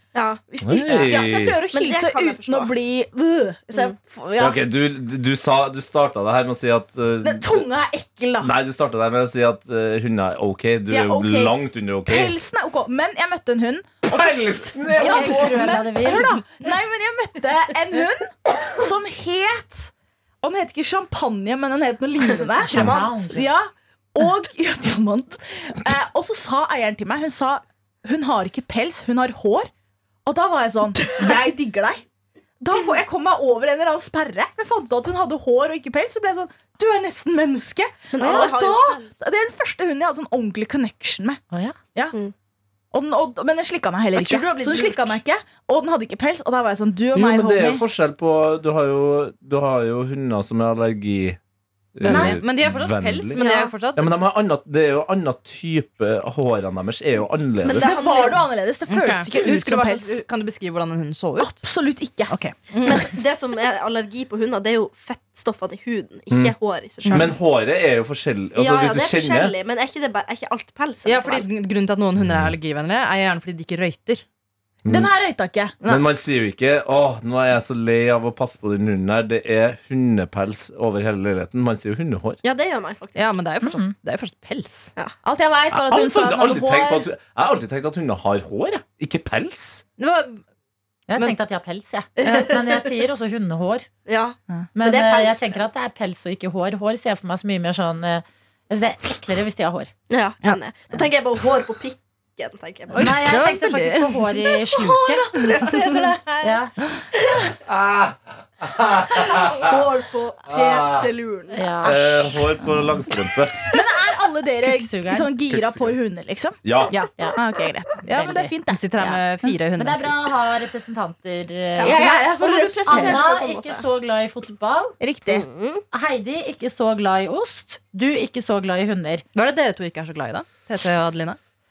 Ja, hvis de, Oi. Ja, så jeg prøver å Men det hilse kan jeg uten å forstå. bli øh, så jeg, f- ja. Ja, ok, du, du, sa, du starta det her med å si at eh, Den tunga er ekkel, da. Nei, du starta det her med å si at eh, hunder er ok. Du De er er jo ok. langt under ok. Pelsen er ok, men jeg møtte en hund. Pelsen! ja. Ja, Jeg det- tror jeg men- hadde vil. Hør da! Nei, men jeg møtte en hund som het Og den het ikke champagne, men den het noe lignende. Diamant. Ja, og ja, diamant. Eh, og så sa eieren til meg Hun sa hun har ikke pels, hun har hår. Og da var jeg sånn Jeg digger deg. Da kom jeg kom meg over en eller annen sperre. For jeg fant ut at hun hadde hår og ikke pels. Så ble jeg sånn Du er nesten menneske. alle og har da, jo pels. det er den første hunden jeg hadde sånn ordentlig connection med. Å, ja. Ja. Mm. Og den, og, men den slikka meg heller Jeg tror ikke. du har blitt Så den slikka lurt. meg ikke Og den hadde ikke pels. Og da var jeg sånn Du og Jo, meg, men det er jo homie. forskjell på Du har jo, du har jo hunder som er allergi... eh, Nei, men de har fortsatt vennlig. pels. Men de er Ja. jo fortsatt Ja, men de har annet, Det er jo annen type Hårene deres er jo Men annerledes. det var noe annerledes. Det Ok. føltes ikke ut Husker du som hva pels. slags- Kan du beskrive hvordan en hund så ut? Absolutt ikke. Ok. Men det som er allergi på hunder, det er jo fettstoffene i huden, ikke hår i seg sjøl. Mm. Men håret er jo forskjellig. Altså, ja, ja, det hvis er du kjenner forskjellig, men er ikke, det bare, er ikke alt pels? Ja, likevel? fordi Grunnen til at noen hunder er Mm. allergivennlige, er gjerne fordi de ikke røyter. Mm. Den her røyta ikke. Men man sier jo ikke Åh, nå er jeg så lei av å passe på den hunden her. Det er hundepels over hele leiligheten. Man sier jo hundehår. ja, det gjør meg faktisk. Ja, men det er jo fortsatt, det er jo fortsatt pels. Alt jeg vet var Jeg har at hun sa aldri, hun hadde aldri tenkt på hår. at, jeg har alltid tenkt at hunder har hår, jeg. ikke pels. Det var, Jeg Men- tenkte at jeg har pels, jeg. Eh, Men jeg sier også hundehår. Ja. Men, Men det er eh, pels. jeg tenker at det er pels og ikke hår. Hår ser jeg for meg så mye mer sånn eh, jeg synes Det er eklere hvis de har hår. Ja, enig. Da tenker jeg på hår på pikken. Tenker jeg på. Nei, jeg tenkte faktisk på hår i sluket. Ja, Hår på PC-luren. ja. Eh, hår på langstrømpe. Er alle dere Kukksugeren. sånn gira på hunder, liksom? Ja. Ja, ja. Ah, ok, greit. Ja, men det er fint, hun det. sitter her med fire Men det er bra hundemennesker. å ha representanter. eh, Ja, ja, ja, Og når du presenterer Anna det på en sånn ikke måte så glad i fotball. Riktig. Mm. Heidi ikke så glad i ost. Du ikke så glad i hunder. Hva er det dere to ikke er så glad i, da? Tete og Adelina?